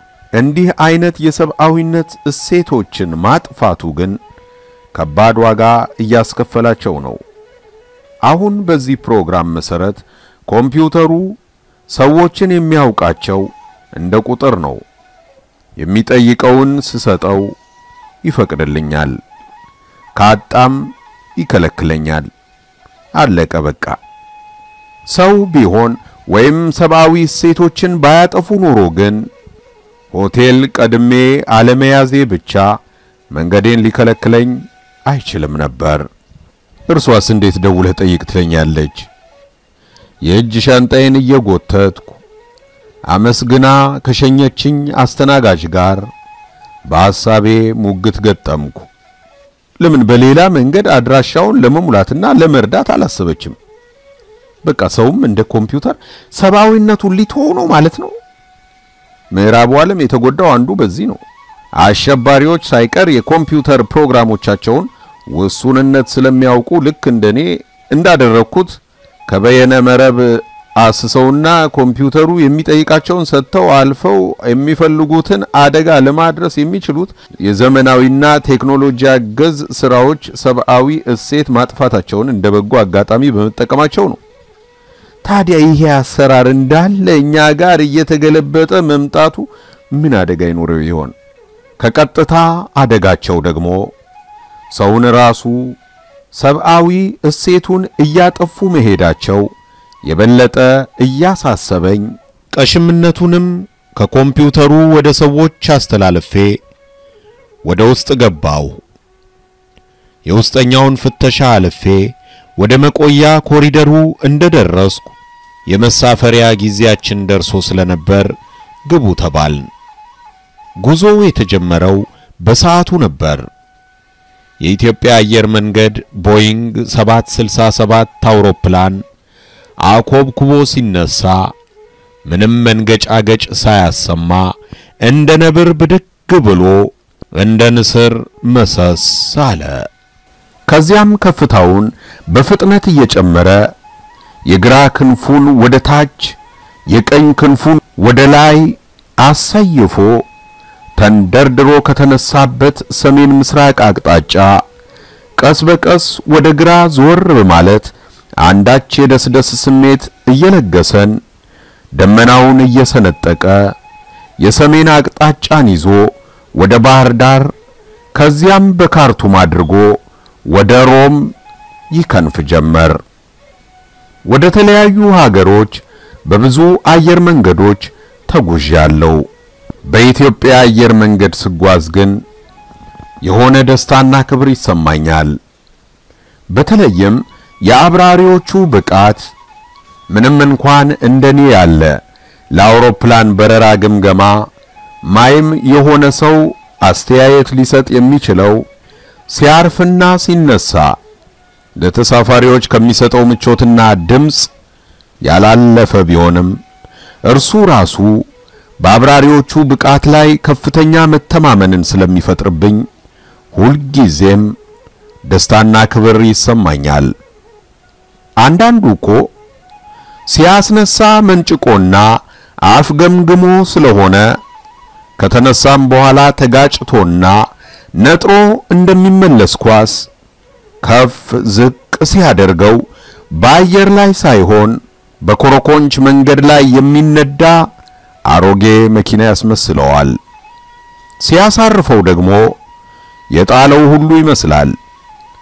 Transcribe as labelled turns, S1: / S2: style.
S1: እንዲህ አይነት የሰብአዊነት እሴቶችን ማጥፋቱ ግን ከባድ ዋጋ እያስከፈላቸው ነው። አሁን በዚህ ፕሮግራም መሰረት ኮምፒውተሩ ሰዎችን የሚያውቃቸው እንደ ቁጥር ነው። የሚጠይቀውን ስሰጠው ይፈቅድልኛል፣ ካጣም ይከለክለኛል። አለቀ በቃ። ሰው ቢሆን ወይም ሰብአዊ እሴቶችን ባያጠፉ ኖሮ ግን ሆቴል ቀድሜ አለመያዜ ብቻ መንገዴን ሊከለክለኝ አይችልም ነበር። እርሷስ እንዴት ደውለህ ጠይቅ ትለኛለች። የእጅ ሻንጣዬን እየጎተትኩ አመስግና ከሸኘችኝ አስተናጋጅ ጋር በሐሳቤ ሙግት ገጠምኩ። ለምን በሌላ መንገድ አድራሻውን ለመሙላትና ለመርዳት አላሰበችም? በቃ ሰውም እንደ ኮምፒውተር ሰብአዊነቱን ሊተው ነው ማለት ነው። ምዕራቡ ዓለም የተጎዳው አንዱ በዚህ ነው። አሸባሪዎች ሳይቀር የኮምፒውተር ፕሮግራሞቻቸውን ውሱንነት ስለሚያውቁ ልክ እንደኔ እንዳደረግኩት ከበየነ መረብ አስሰውና ኮምፒውተሩ የሚጠይቃቸውን ሰጥተው አልፈው የሚፈልጉትን አደጋ ለማድረስ የሚችሉት የዘመናዊና ቴክኖሎጂ አገዝ ስራዎች ሰብአዊ እሴት ማጥፋታቸውን እንደ በጎ አጋጣሚ በመጠቀማቸው ነው። ታዲያ ይሄ አሰራር እንዳለ እኛ ጋር እየተገለበጠ መምጣቱ ምን አደጋ ይኖረው ይሆን? ከቀጥታ አደጋቸው ደግሞ ሰውን ራሱ ሰብአዊ እሴቱን እያጠፉ መሄዳቸው የበለጠ እያሳሰበኝ ቀሽምነቱንም ከኮምፒውተሩ ወደ ሰዎች አስተላልፌ ወደ ውስጥ ገባው። የውስጠኛውን ፍተሻ አልፌ ወደ መቆያ ኮሪደሩ እንደደረስኩ የመሳፈሪያ ጊዜያችን ደርሶ ስለነበር ግቡ ተባልን። ጉዞው የተጀመረው በሰዓቱ ነበር። የኢትዮጵያ አየር መንገድ ቦይንግ 767 አውሮፕላን አኮብኩቦ ሲነሳ ምንም መንገጫገጭ ሳያሰማ እንደ ነብር ብድግ ብሎ እንደ ንስር መሰስ አለ። ከዚያም ከፍታውን በፍጥነት እየጨመረ የግራ ክንፉን ወደ ታች የቀኝ ክንፉን ወደ ላይ አሰይፎ ተንደርድሮ ከተነሳበት ሰሜን ምስራቅ አቅጣጫ ቀስ በቀስ ወደ ግራ ዞር በማለት አንዳች የደስደስ ስሜት እየለገሰን ደመናውን እየሰነጠቀ የሰሜን አቅጣጫን ይዞ ወደ ባህር ዳር ከዚያም በካርቱም አድርጎ ወደ ሮም ይከንፍ ጀመር። ወደ ተለያዩ ሀገሮች በብዙ አየር መንገዶች ተጉዣለሁ። በኢትዮጵያ አየር መንገድ ስጓዝ ግን የሆነ ደስታና ክብር ይሰማኛል። በተለይም የአብራሪዎቹ ብቃት ምንም እንኳን እንደኔ ያለ ለአውሮፕላን በረራ ግምገማ ማይም የሆነ ሰው አስተያየት ሊሰጥ የሚችለው ሲያርፍና ሲነሳ ለተሳፋሪዎች ከሚሰጠው ምቾትና ድምፅ ያላለፈ ቢሆንም እርሱ ራሱ በአብራሪዎቹ ብቃት ላይ ከፍተኛ መተማመንን ስለሚፈጥርብኝ ሁልጊዜም ደስታና ክብር ይሰማኛል። አንዳንዱ እኮ ሲያስነሳ መንጭቆና አፍ ገምግሞ ስለሆነ ከተነሳም በኋላ ተጋጭቶና ነጥሮ እንደሚመለስ ኳስ ከፍ ዝቅ ሲያደርገው በአየር ላይ ሳይሆን በኮረኮንች መንገድ ላይ የሚነዳ አሮጌ መኪና ያስመስለዋል። ሲያሳርፈው ደግሞ የጣለው ሁሉ ይመስላል።